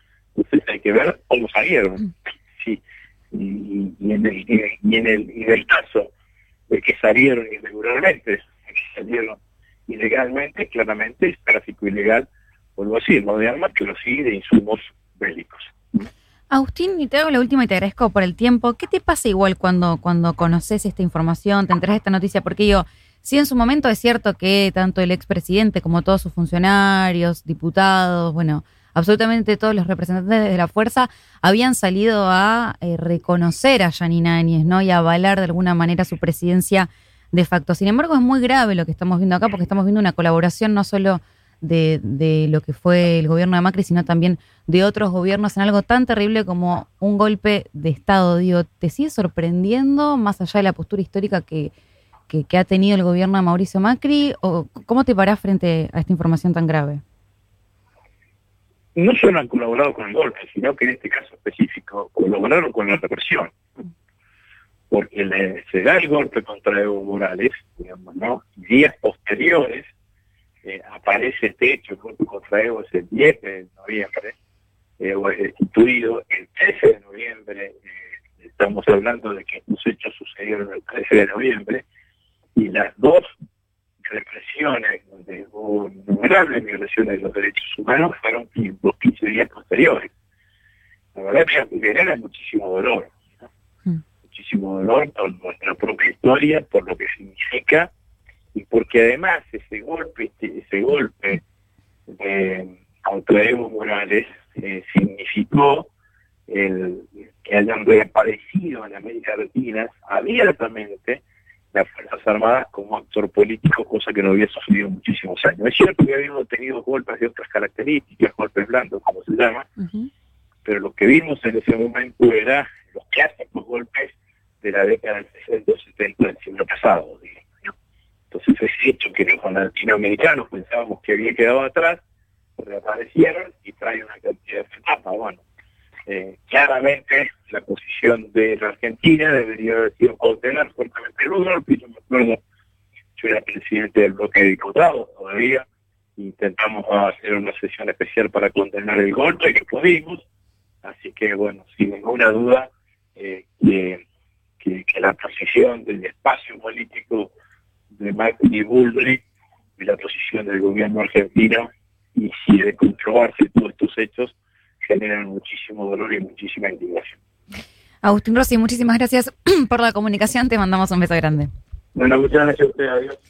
Entonces hay que ver cómo salieron. Mm. Sí. Y, en el, y en el, y el caso de que salieron irregularmente, que salieron ilegalmente, claramente es tráfico ilegal, vuelvo a decir, no de armas, pero sí de insumos bélicos. Agustín, y te hago la última y te agradezco por el tiempo. ¿Qué te pasa igual cuando, cuando conoces esta información, te enteras de esta noticia? Porque yo, sí en su momento es cierto que tanto el expresidente como todos sus funcionarios, diputados, bueno, absolutamente todos los representantes de la fuerza habían salido a eh, reconocer a Yanina Áñez, ¿no? Y a avalar de alguna manera su presidencia de facto. Sin embargo, es muy grave lo que estamos viendo acá, porque estamos viendo una colaboración no solo de, de, lo que fue el gobierno de Macri, sino también de otros gobiernos en algo tan terrible como un golpe de Estado. Digo, ¿te sigue sorprendiendo, más allá de la postura histórica que, ha tenido el gobierno de Mauricio Macri? ¿O cómo te parás frente a esta información tan grave? No solo han colaborado con el golpe, sino que en este caso específico colaboraron con la represión. Porque se da el golpe contra Evo Morales, digamos, ¿no? Días posteriores eh, aparece este hecho, el golpe contra Evo es el 10 de noviembre, Evo es destituido el 13 de noviembre, eh, estamos hablando de que estos hechos sucedieron el 13 de noviembre, y las dos represiones, donde hubo innumerables violaciones de los derechos humanos, fueron los 15 días posteriores. La verdad que genera muchísimo dolor, mm. muchísimo dolor por nuestra propia historia, por lo que significa, y porque además ese golpe, este, ese golpe de contra Evo Morales eh, significó el, que hayan reaparecido en América Latina abiertamente las Fuerzas Armadas como actor político, cosa que no había sucedido muchísimos años. Es cierto que habíamos tenido golpes de otras características, golpes blandos, como se llama, pero lo que vimos en ese momento era los clásicos golpes de la década del 60 70 del siglo pasado. Entonces ese hecho que los latinoamericanos pensábamos que había quedado atrás, reaparecieron y trae una cantidad de etapas. Bueno, eh, claramente la posición de la Argentina debería haber sido condenar fuertemente el golpe. Yo me acuerdo, yo era presidente del bloque de diputados todavía, intentamos hacer una sesión especial para condenar el golpe y que pudimos. Así que, bueno, sin ninguna duda, eh, que, la posición del espacio político de Macri Bullrich y la posición del gobierno argentino, y si de comprobarse todos estos hechos, generan muchísimo dolor y muchísima indignación. Agustín Rossi, muchísimas gracias por la comunicación. Te mandamos un beso grande. Bueno, muchas gracias a usted. Adiós.